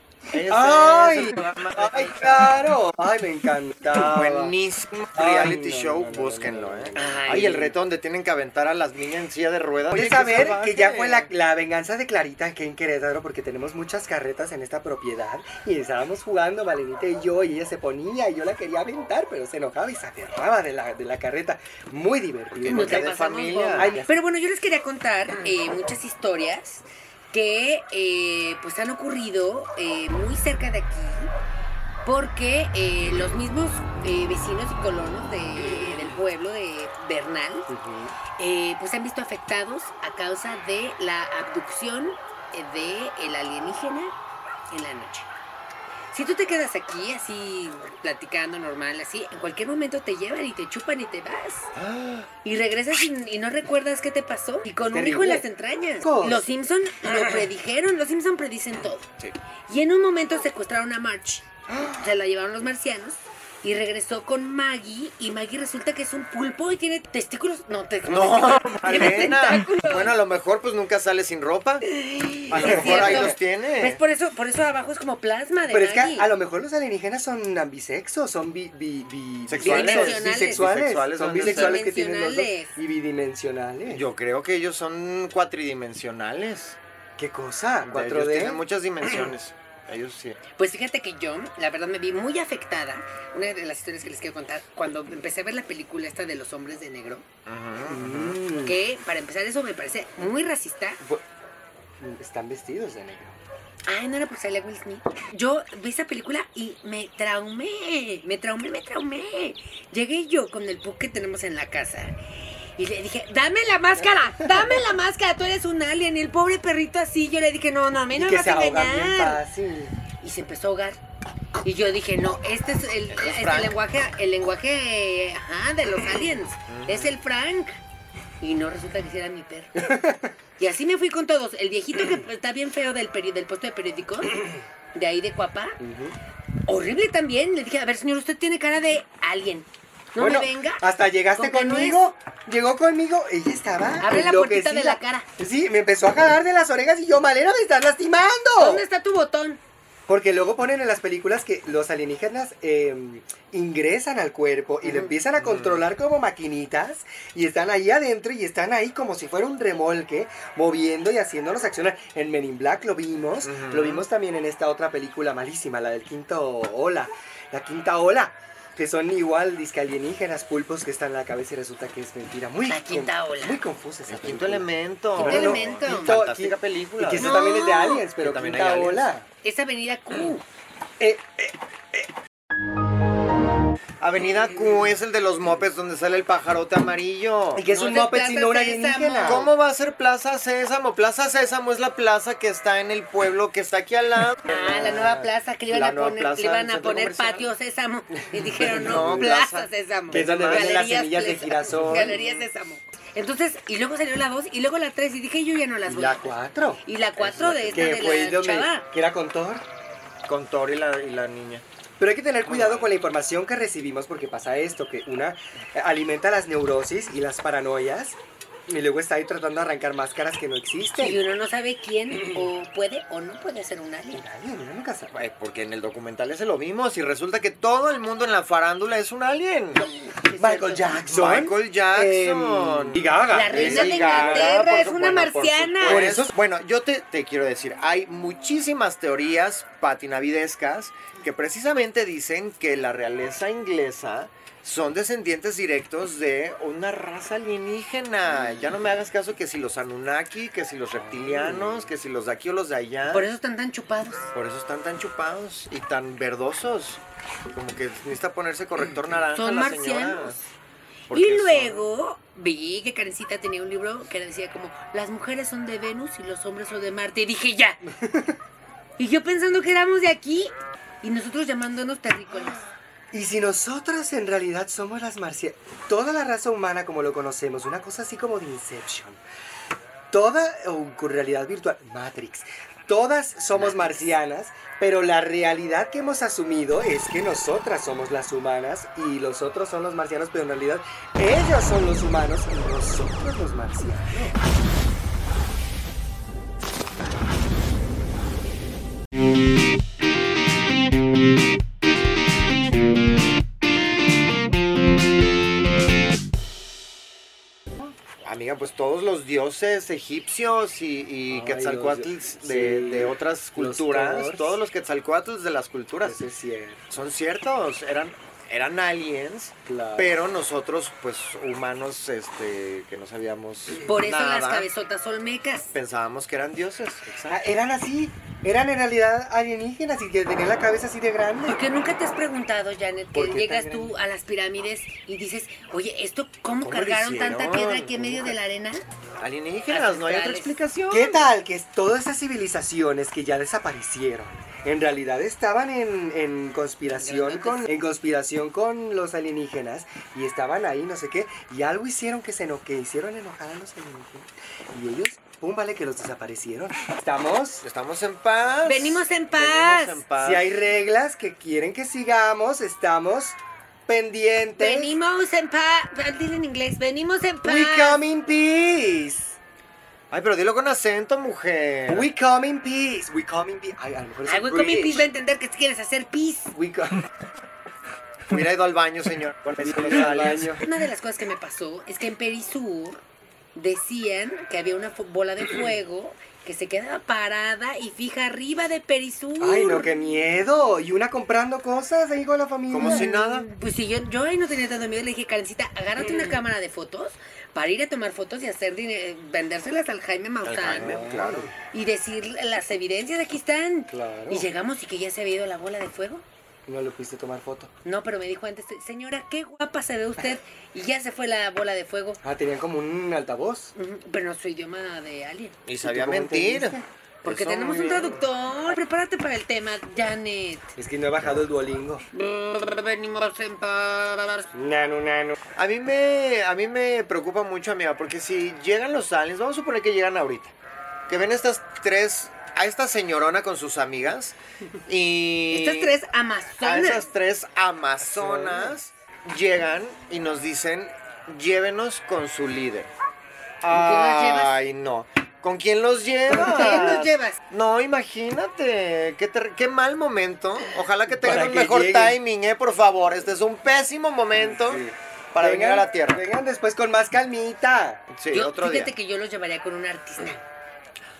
Ese ¡Ay! es el programa. ¡Ay, claro! ¡Ay, me encanta! Buenísimo Ay, reality no, show, no, no, no, búsquenlo, no, no, ¿eh? no. Ay, Ay. el reto donde tienen que aventar a las niñas en silla de ruedas. Puedes qué saber que salvaje. ya fue la, la venganza de Clarita aquí en Querétaro porque tenemos muchas carretas en esta propiedad y estábamos jugando Valenita y yo y ella se ponía y yo la quería aventar pero se enojaba y se aferraba de la, de la carreta. Muy divertido. Porque Nos la de pasamos familia. bomba. Ay, Pero bueno, yo les quería contar eh, muchas historias que eh, pues han ocurrido eh, muy cerca de aquí porque eh, los mismos eh, vecinos y colonos de- del pueblo de Bernal Ujú. eh, pues se han visto afectados a causa de la abducción eh, de el alienígena en la noche. Si tú te quedas aquí así platicando normal, así, en cualquier momento te llevan y te chupan y te vas. Y regresas y, y no recuerdas qué te pasó. Y con un Terrible. hijo en las entrañas. Cos. Los Simpson lo predijeron, los Simpson predicen todo. Sí. Y en un momento secuestraron a March. Se la llevaron los marcianos. Y regresó con Maggie. Y Maggie resulta que es un pulpo y tiene testículos. No, te- No, tiene Malena. tentáculos. Bueno, a lo mejor pues nunca sale sin ropa. A lo Es mejor ahí cierto. los ¿Ves? tiene. Pues Por eso, por eso abajo es como plasma de Pero es que Maggie. a lo mejor los alienígenas son ambisexos, son bi, bi- bi- Sexuales. bisexuales, bisexuales, Bisexuales, son son bisexuales que tienen los dos bidimensionales. y bidimensionales. Yo creo que ellos son cuatridimensionales. ¿Qué cosa? Ellos tienen 4D. muchas dimensiones. Ellos sí. Pues fíjate que yo, la verdad, me vi muy afectada. Una de las historias que les quiero contar, cuando empecé a ver la película esta de los hombres de negro, Ujú, ujú. Mm. que para empezar eso me parece muy racista. Bu- Están vestidos de negro. Ay, no era por salía Will Smith. Yo vi esa película y me traumé, me traumé, me traumé. Llegué yo con el pug que tenemos en la casa y le dije, dame la máscara, dame la máscara, tú eres un alien. Y el pobre perrito así, yo le dije, no, no, a mí Y no me que vas se a ahogan bien engañar. fácil. y se empezó a ahogar. Y yo dije, no, este es el, Ese es este Frank. lenguaje, el lenguaje eh, ajá, de los aliens. Mm. es el Frank. Y no resulta que sí era mi perro. Y así me fui con todos. El viejito que pues, está bien feo del, peri- del puesto de periódico, de ahí de Cuapa, Ujú. horrible también. Le dije, a ver, señor, usted tiene cara de alien. No Bueno, me venga. Hasta llegaste con que no conmigo. Llegó conmigo. Ella estaba. Abre la puertita de enloquecida. la cara. Sí, me empezó a jalar de las orejas y yo, Malena, me estás lastimando. ¿Dónde está tu botón? Porque luego ponen en las películas que los alienígenas eh, ingresan al cuerpo y lo empiezan a controlar como maquinitas y están ahí adentro y están ahí como si fuera un remolque moviendo y haciéndonos accionar. En Men in Black lo vimos, Ujú. lo vimos también en esta otra película malísima, la del quinto ola, la quinta ola. Que son igual disque alienígenas, pulpos que están en la cabeza y resulta que es mentira. Muy La con- quinta ola. Muy confusa esa El quinto película. elemento. Quinto elemento. Fantástica Quin- película. Y que eso No. también es de aliens, Que pero también quinta hay aliens. ola. Es Avenida Q. Eh, Avenida Q es el de los mopes donde sale el pajarote amarillo. Y que es No un te moped sino plazas un esa, alienígena. amor. ¿Cómo va a ser Plaza Sésamo? Plaza Sésamo es la plaza que está en el pueblo, que está aquí al lado. Ah, la nueva plaza que le iban La a nueva poner, plaza le iban del a centro poner comercial. patio sésamo. Y dijeron, no, No, plaza, plaza. sésamo. Que es donde venden las Galerías semillas de Plaza- girasol. Galerías sésamo. Entonces, y luego salió la 2 y luego la 3 y dije, yo ya no las Y voy. la a- 4. Y la 4 de esta Que de fue la donde. chava. Que era con Thor. Con Thor y la, y la niña. Pero hay que tener cuidado con la información que recibimos porque pasa esto, que una eh, alimenta las neurosis y las paranoias y luego está ahí tratando de arrancar máscaras que no Y existen. uno no sabe quién o puede o no puede ser un alien. Nadie, uno nunca sabe. Ay, Porque en el documental ese lo vimos y resulta que todo el mundo en la farándula es un alien. Michael Jackson. Michael Jackson. Em, y Gaga. La reina Eh, de Lady Gaga, Inglaterra por es su- una bueno, por marciana. supuesto. Por eso, bueno, yo te, te quiero decir, hay muchísimas teorías patinavidescas que precisamente dicen que la realeza inglesa son descendientes directos de una raza alienígena. Ya no me hagas caso que si los Anunnaki, que si los reptilianos, que si los de aquí o los de allá. Por eso están tan chupados. Por eso están tan chupados y tan verdosos. Como que necesita ponerse corrector naranja. Son la marcianos. señora. Y Porque son- luego vi que Karencita tenía un libro que decía como, las mujeres son de Venus y los hombres son de Marte. Y dije, ya. y yo pensando que éramos de aquí y nosotros llamándonos terrícolas. Y si nosotras en realidad somos las marcianas, toda la raza humana como lo conocemos, una cosa así como de Inception, toda o con realidad virtual, Matrix, todas somos marcianas, pero la realidad que hemos asumido es que nosotras somos las humanas y los otros son los marcianos, pero en realidad ellos son los humanos y nosotros los marcianos. Amiga, pues todos los dioses egipcios y, y Ay, quetzalcoatl los dios- de, sí. de otras Los culturas, Thors. todos los quetzalcoatl de las culturas, Eso es cierto. son ciertos, eran, eran aliens, Claro. pero nosotros, pues humanos, este, que no sabíamos Por eso nada, las cabezotas olmecas. pensábamos que eran dioses. Ah, Exacto. eran así, eran en realidad alienígenas y que tenían la cabeza así de grande. Porque nunca te has preguntado, Janet, que ¿Por qué tan llegas grande? tú a las pirámides y dices, oye, ¿esto ¿Cómo cómo, lo cargaron tanta hicieron? piedra aquí en medio ¿Cómo Pues, de la arena? Alienígenas, no hay otra Ancestrales. explicación. ¿Qué tal que todas esas civilizaciones que ya desaparecieron? En realidad estaban en, en conspiración con en conspiración con los alienígenas y estaban ahí no sé qué y algo hicieron que se eno- que hicieron enojar a los alienígenas y ellos pum vale que los desaparecieron. Estamos Estamos en paz. Venimos en paz. Venimos en paz. si hay reglas que quieren que sigamos estamos pendientes. Venimos en paz. Dile en inglés, venimos en paz. We come in peace. Ay, pero dilo con acento, mujer. We come in peace. We come in peace. Ay, a lo mejor Ay, soy güey, con mi pis va a British. entender que quieres hacer pis. We come. Hubiera ido al baño, señor. Con eso los aliens. Una de las cosas que me pasó es que en Perisur decían que había una fu- bola de fuego que se quedaba parada y fija arriba de Perisur. Ay, no, qué miedo. Y una comprando cosas ahí con la familia. Como si nada. Pues sí, yo, yo ahí no tenía tanto miedo. Le dije, Karencita, agárrate una cámara de fotos para ir a tomar fotos y hacer dine- vendérselas al Jaime Al Maussan. Jaime, claro. Y decir, las evidencias aquí están. Claro. Y llegamos y que ya se había ido la bola de fuego. No le pudiste tomar foto. No, pero me dijo antes, señora, qué guapa se ve usted. Y ya se fue la bola de fuego. Ah, tenían como un altavoz. Ujú, Pero no su idioma de alien. Y sabía ¿Tú cómo mentir. entendiste? Porque Eso tenemos muy un bien. traductor. Prepárate para el tema, Janet. Es que no he bajado el duolingo. Brr, Venimos en paz. Nano, nano. A mí me, a mí me preocupa mucho, amiga, porque si llegan los aliens, vamos a suponer que llegan ahorita, que ven estas tres, a esta señorona con sus amigas y Estas tres a amazonas. esas tres amazonas llegan y nos dicen, llévenos con su líder. las llevas? Ay, no. ¿Con quién los llevas? ¿Por qué nos llevas? No, imagínate. Qué, ter- qué mal momento. Ojalá que tengan Para un que mejor lleguen. timing, ¿eh? Por favor. Este es un pésimo momento Sí. para Vengan- venir a la Tierra. Vengan después con más calmita. Sí, Yo- otro día. fíjate que yo los llevaría con un artista.